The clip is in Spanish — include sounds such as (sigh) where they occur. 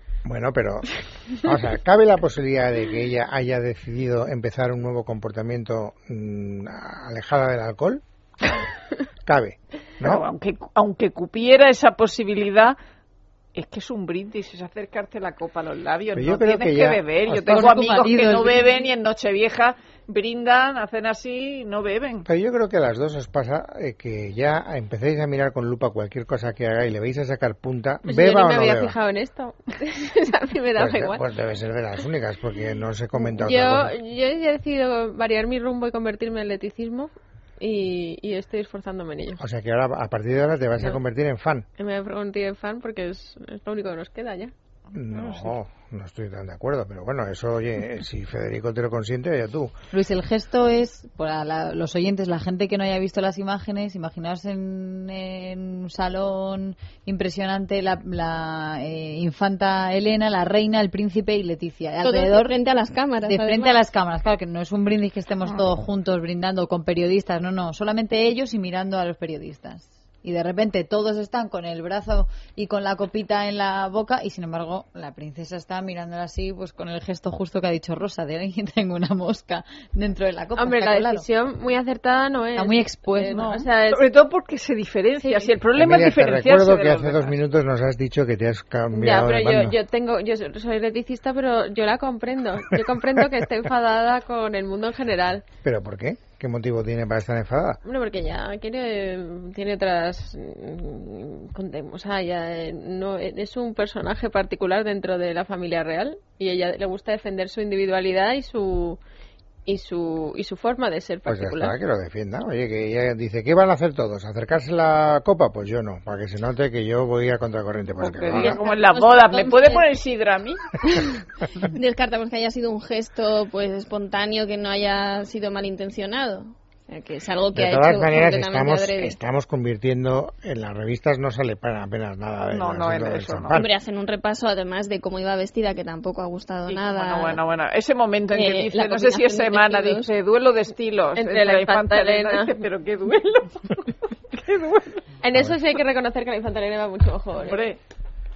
Bueno, (laughs) pero, o sea, ¿cabe la posibilidad de que ella haya decidido empezar un nuevo comportamiento mm, alejada del alcohol? Cabe, Pero ¿no? aunque, aunque cupiera esa posibilidad, es que es un brindis, es acercarte la copa a los labios. Pero no yo creo tienes que que, ya- beber. Yo Ostras, tengo con tu amigos que marido no el beben brindis. y en Nochevieja brindan, hacen así y no beben. Pero yo creo que a las dos os pasa eh, que ya empecéis a mirar con lupa cualquier cosa que haga y le vais a sacar punta, Pues yo beba no o me no había beba. fijado en esto. (laughs) a mí me daba Pues, de- igual. pues debe ser de las únicas, porque no se comenta otra (laughs) Yo, cosa. yo he decidido variar mi rumbo y convertirme en leticismo y, y estoy esforzándome en ello. O sea que ahora, a partir de ahora, te vas a No. convertir en fan. Y Me he convertido en fan porque es, es lo único que nos queda ya. No, no estoy tan de acuerdo, pero bueno, eso, oye, eh, si Federico te lo consiente, ya tú. Luis, el gesto es, para la- los oyentes, la gente que no haya visto las imágenes, imaginaos en, en un salón impresionante la, la, eh, infanta Elena, la reina, el príncipe y Leticia. Todos de Alrededor frente a las cámaras. de frente a además. las cámaras, claro que no es un brindis que estemos todos juntos brindando con periodistas, no, no, solamente ellos y mirando a los periodistas. Y de repente todos están con el brazo y con la copita en la boca y sin embargo la princesa está mirándola así, pues con el gesto justo que ha dicho Rosa, de ahí (laughs) tengo una mosca dentro de la copa. Hombre, está la claro. decisión muy acertada no es. Está muy expuesto, ¿no? O sea, es- Sobre todo porque se diferencia. Sí. Si el problema Emilia, es diferenciarse. Te recuerdo de que los hace dos demás. minutos nos has dicho que te has Ya, cambiado pero de yo, bando. yo tengo, yo so- soy leticista, pero yo la comprendo. Yo comprendo que esté enfadada con el mundo en general. ¿Pero por qué? ¿Qué motivo tiene para estar enfadada? Bueno, porque ya quiere, tiene otras, mm, contem- o sea, ya eh, no es un personaje particular dentro de la familia real y ella le gusta defender su individualidad y su y su y su forma de ser Pues ya está, particular. que lo defienda. Oye, que ella dice, ¿qué van a hacer todos? ¿Acercarse la copa? Pues yo no, para que se note que yo voy a contracorriente. Pues que Porque lo diga haga. como en las Pues bodas, ¿me entonces- puede poner sidra a mí? Descartamos que haya sido un gesto pues espontáneo que no haya sido malintencionado. O sea, que es algo que de ha todas hecho maneras, completamente estamos, adrede. estamos convirtiendo, en las revistas no sale para apenas nada de No, no, en del eso no. champán. Hombre, hacen un repaso además de cómo iba vestida, que tampoco ha gustado nada. Bueno, bueno, bueno. Ese momento en que Eh, dice, la no sé si es combinación de semana, vestidos. dice, duelo de estilos. Entre la infanta (laughs) Elena. dice, pero qué duelo. qué duelo. En eso sí hay que reconocer que la infantería va mucho mejor. ¿eh? Hombre.